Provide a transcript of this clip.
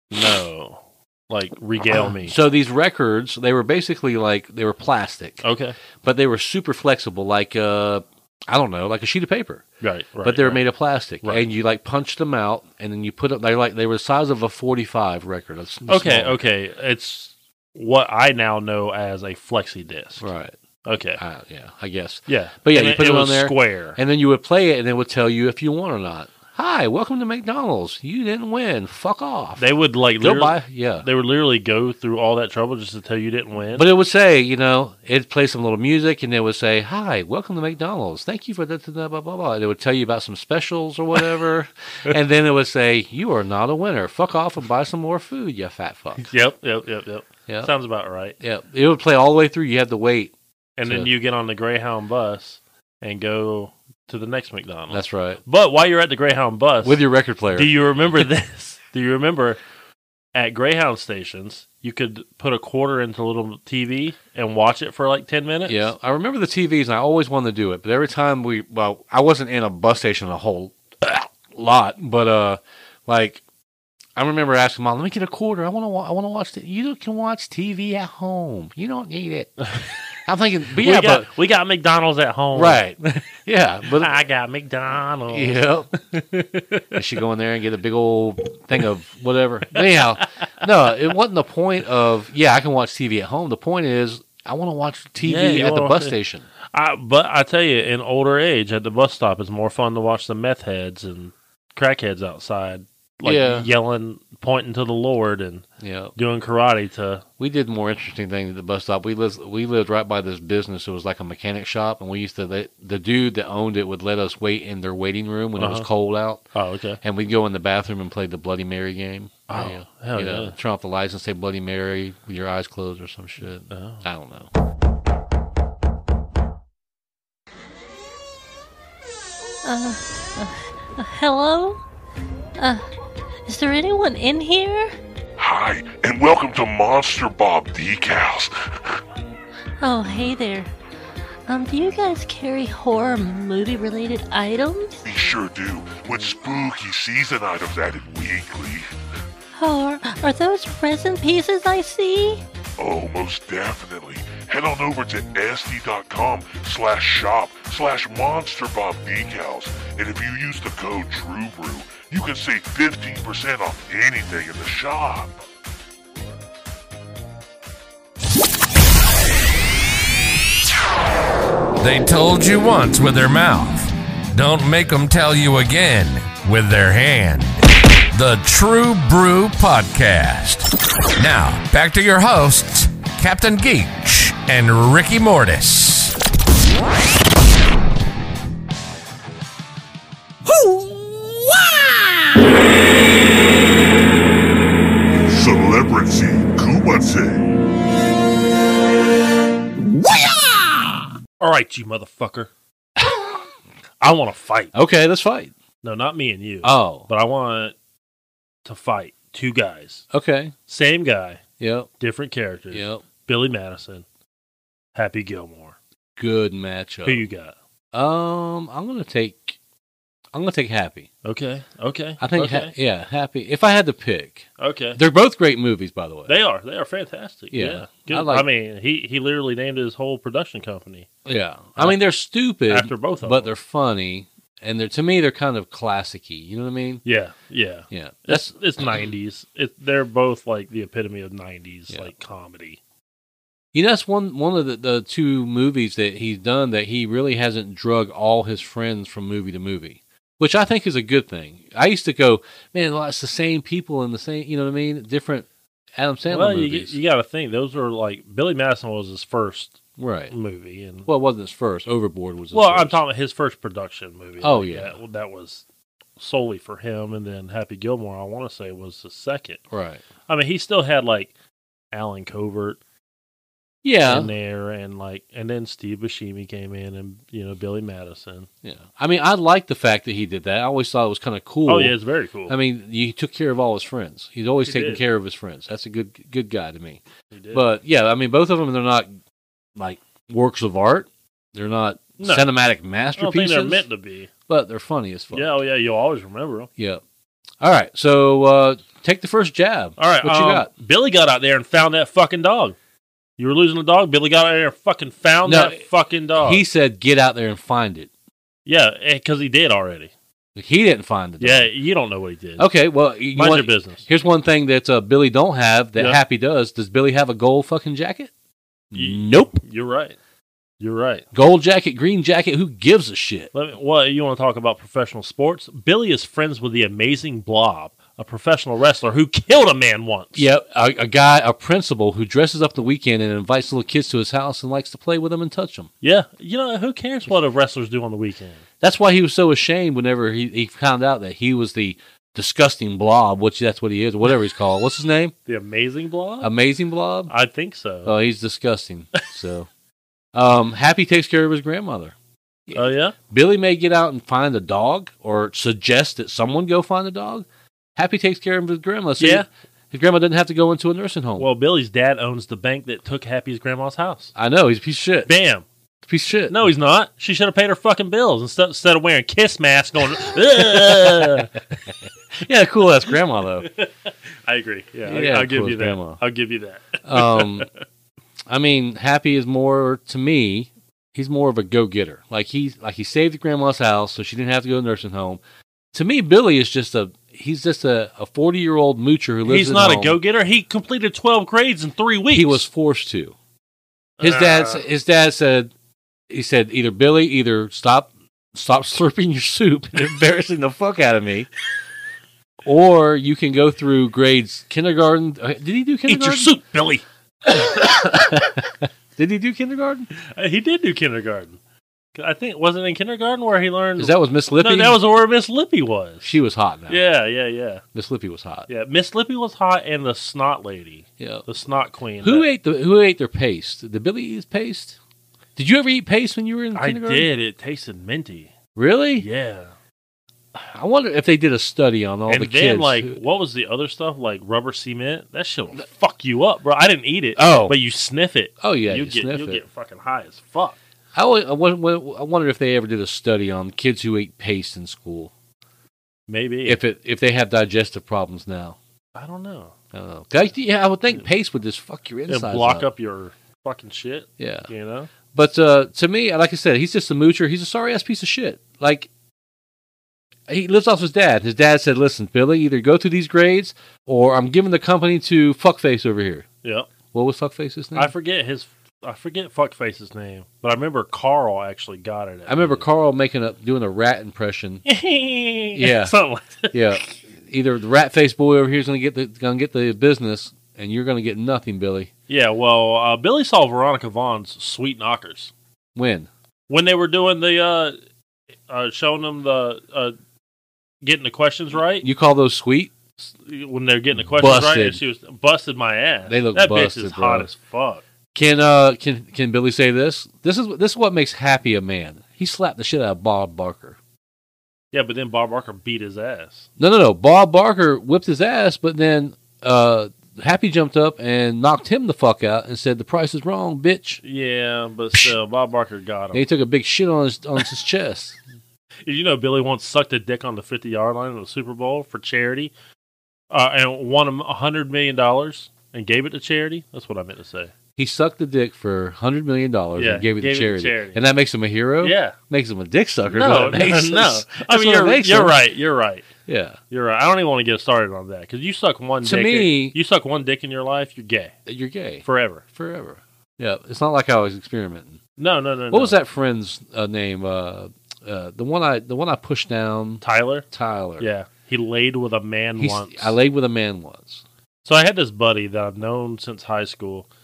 No, like regale me. So these records, they were basically like they were plastic, Okay, but they were super flexible, like uh, I don't know, like a sheet of paper, right, right. but they were right. made of plastic, Right. and you like punched them out, and then you put them. They like they were the size of a forty-five record. That's Okay, small. okay. It's what I now know as a flexi disc. right, Okay. I, yeah, I guess. Yeah. But yeah, And you put it on was there, square. And then you would play it, and it would tell you if you won or not. Hi, welcome to McDonald's. You didn't win. Fuck off. they would like Go literally, buy. Yeah. they would literally go through all that trouble just to tell you didn't win. But it would say, you know, it'd play some little music and it would say, Hi, welcome to McDonald's. Thank you for that, blah, blah, blah, blah. And it would tell you about some specials or whatever. and then it would say, You are not a winner. Fuck off and buy some more food, you fat fuck. yep, yep, yep, yep. Yeah. Sounds about right. yeah. It would play all the way through. You had to wait. And So- then you get on the Greyhound bus and go to the next McDonald's. That's right. but while you're at the Greyhound bus, With your record player. do you remember this? do you remember at Greyhound stations you could put a quarter into a little TV and watch it for like ten minutes? yeah. I remember the TVs and I always wanted to do it. But every time we, well, I wasn't in a bus station a whole lot, but uh, like, I remember asking mom, "Let me get a quarter. I want to. Wa- I want to watch it. You can watch TV at home. You don't need it." I'm thinking, but yeah, we got we got McDonald's at but home. right, yeah, but I got McDonald's. yeah. I should go in there and get a big old thing of whatever. Anyhow, no, it wasn't the point of yeah, I can watch TV at home. The point is, I want to watch TV Yeah, you at the wanna bus watch it. station. I, but I tell you, in older age, at the bus stop, it's more fun to watch the meth heads and crackheads outside, like Yeah. yelling, pointing to the Lord, and Yeah, doing karate to. we did more interesting thing at the bus stop. We lived we lived right by this business. It was like a mechanic shop, and we used to let, the dude that owned it would let us wait in their waiting room when it Uh-huh. was cold out. Oh, okay. and we'd go in the bathroom and play the Bloody Mary game. Oh, Yeah. hell you know, yeah. Turn off the lights and say Bloody Mary with your eyes closed or some shit. Oh. I don't know. Hello? Uh, is there anyone in here? Hi, and welcome to Monster Bob Decals. Oh, hey there. Um, do you guys carry horror movie related items? We sure do. When spooky season items added weekly. Or are those present pieces I see? Oh, most definitely. Head on over to sd.com slash shop slash Monster Bob Decals. And if you use the code DREWBREW, you can save 15% off anything in the shop. They told you once with their mouth. Don't make them tell you again with their hand. The True Brew Podcast. Now, back to your hosts, Captain Geach and Ricky Mortis. Celebrity Kumate. All right, you motherfucker. I want to fight. Okay, let's fight. No, not me and you. Oh, but I want to fight two guys. okay. Same guy, Yep, different characters. yep. Billy Madison, Happy Gilmore. Good matchup. Who you got? um, I'm gonna take. I'm gonna take Happy. Okay. Okay. I think. Ha- Okay. yeah, Happy. If I had to pick, okay. they're both great movies, by the way. They are. They are fantastic. Yeah. Yeah. Good. I I, like- mean, he he literally named his whole production company yeah, I mean they're stupid, after both of but them. they're funny, and they're to me they're kind of classicy. You know what I mean? Yeah. Yeah. Yeah, That's it's nineties. It they're both like the epitome of nineties Yeah. like comedy. You know, that's one one of the, the two movies that he's done that he really hasn't drug all his friends from movie to movie, which I think is a good thing. I used to go, man, well, it's the same people and the same, you know what I mean? Different Adam Sandler well, you, movies, you got to think those were like Billy Madison was his first right? movie, and well, Well, it wasn't his first. Overboard was. His I'm first. talking about his first production movie. Oh, Like, yeah. that, that was solely for him, and then Happy Gilmore, I want to say, was the second. right. I mean, he still had like Alan Covert in Yeah, there, and like, and then Steve Buscemi came in, and you know Billy Madison. yeah. I mean, I like the fact that he did that. I always thought it was kind of cool. Oh yeah, it's very cool. I mean, he took care of all his friends. He's always He taking did. care of his friends. That's a good good guy to me. He did. But yeah, I mean, both of them they're not like works of art. They're not No. cinematic I don't think masterpieces, they're meant to be. but they're funny as fuck. Yeah, oh yeah, you'll always remember them. Yeah. All right, so uh, take the first jab. All right, what um, you got? Billy got out there and found that fucking dog. You were losing the dog. Billy got out there and fucking found No, that fucking dog. He said, "Get out there and find it." yeah, because he did already. He didn't find it. Yeah, you don't know what he did. Okay. Well, you mind want- your business. Here's one thing that uh, Billy don't have that Yeah. Happy does. Does Billy have a gold fucking jacket? Ye- nope. You're right. You're right. Gold jacket, green jacket. Who gives a shit? Let me, what you want to talk about professional sports? Billy is friends with the amazing Blob, a professional wrestler who killed a man once. Yeah, a, a guy, a principal who dresses up the weekend and invites little kids to his house and likes to play with them and touch them. yeah. You know who cares what the wrestlers do on the weekend? That's why he was so ashamed whenever he, he found out that he was the disgusting blob, which that's what he is, or whatever he's called. What's his name? The amazing Blob? Amazing Blob? I think so. Oh, he's disgusting. So, um, Happy takes care of his grandmother. oh yeah. Billy may get out and find a dog or suggest that someone go find a dog. Happy takes care of his grandma. So Yeah. His grandma doesn't have to go into a nursing home. Well, Billy's dad owns the bank that took Happy's grandma's house. I know. He's a piece of shit. Bam. Piece of shit. No, he's not. She should have paid her fucking bills instead, instead of wearing kiss masks. Going. "Ugh." Yeah, cool ass grandma, though. I agree. Yeah, I- Yeah, I'll of give course, you that. grandma. I'll give you that. Um, I mean, Happy is more to me. He's more of a go-getter. Like he like he saved grandma's house, so she didn't have to go to a nursing home. To me, Billy is just a he's just a a forty year old moocher who lives. He's at not a home. go getter. He completed 12 grades in three weeks. He was forced to. His dad s- Uh. his dad said he said either Billy either stop stop slurping your soup and embarrassing the fuck out of me. Or you can go through grades kindergarten. uh, Did he do Eat kindergarten? your soup, Billy. Did he do kindergarten? Uh, he did do kindergarten. I think, was it in kindergarten where he learned? Is that was Miss No, Lippy? that was where Miss Lippy was. she was hot now. Yeah, yeah, yeah. Miss Lippy was hot. Yeah, Miss Lippy was hot and the snot lady, Yeah. the snot queen. Who that- ate the Who ate their paste? Did Billy eat his paste? Did you ever eat paste when you were in I kindergarten? did. It tasted minty. Really? Yeah. I wonder if they did a study on all and the then, kids. like, who- what was the other stuff? Like rubber cement? That shit will fuck you up, bro. I didn't eat it. Oh. But you sniff it. oh yeah, you, you, get, sniff you it. get fucking high as fuck. I, always, I, wonder, I wonder if they ever did a study on kids who ate paste in school. Maybe. If it if they have digestive problems now. I don't know. I don't know. 'Cause I- yeah, I would think paste would just fuck your And insides block up your fucking shit, Yeah. you know? But uh, to me, like I said, he's just a moocher. He's a sorry ass piece of shit. Like he lives off his dad. His dad said, "Listen, Billy, either go through these grades, or I'm giving the company to fuckface over here." Yep. What was fuckface's name? I forget his. I forget fuckface's name, but I remember Carl actually got it. I remember Carl making a doing a rat impression. yeah. Something like that. yeah, either the rat face boy over here is gonna get the gonna get the business, and you're gonna get nothing, Billy. Yeah. Well, uh, Billy saw Veronica Vaughn's Sweet Knockers When? when they were doing the uh, uh showing them the uh getting the questions right. You call those sweet? S- When they're getting the questions right, Busted. and she was busted my ass. They look that busted, bitch is bro. hot as fuck. Can uh can can Billy say this? This is this is what makes Happy a man. He slapped the shit out of Bob Barker. Yeah, but then Bob Barker beat his ass. No, no, no. Bob Barker whipped his ass, but then uh, Happy jumped up and knocked him the fuck out and said, "The price is wrong, bitch." Yeah, but still, Bob Barker got And he him. took a big shit on his on his chest. You know, Billy once sucked a dick on the 50 yard line in the Super Bowl for charity uh, and won him $100 million and gave it to charity. That's what I meant to say. He sucked the dick for hundred million dollars Yeah, and gave it gave it to to charity. charity. and that makes him a hero. Yeah. makes him a dick sucker. No, no, but it makes no. us- I that's mean, what it you're, makes you're us. right. You're right. Yeah, You're right. I don't even want to get started on that because you suck one To dick. me- you suck one dick in your life, you're gay you're gay forever. forever. Yeah, it's not like I was experimenting. No, no, no. What was that friend's uh, name? Uh, uh, the one I the one I pushed down, Tyler? Tyler. Yeah. He laid with a man He's- once. I laid with a man once. so I had this buddy that I've known since high school.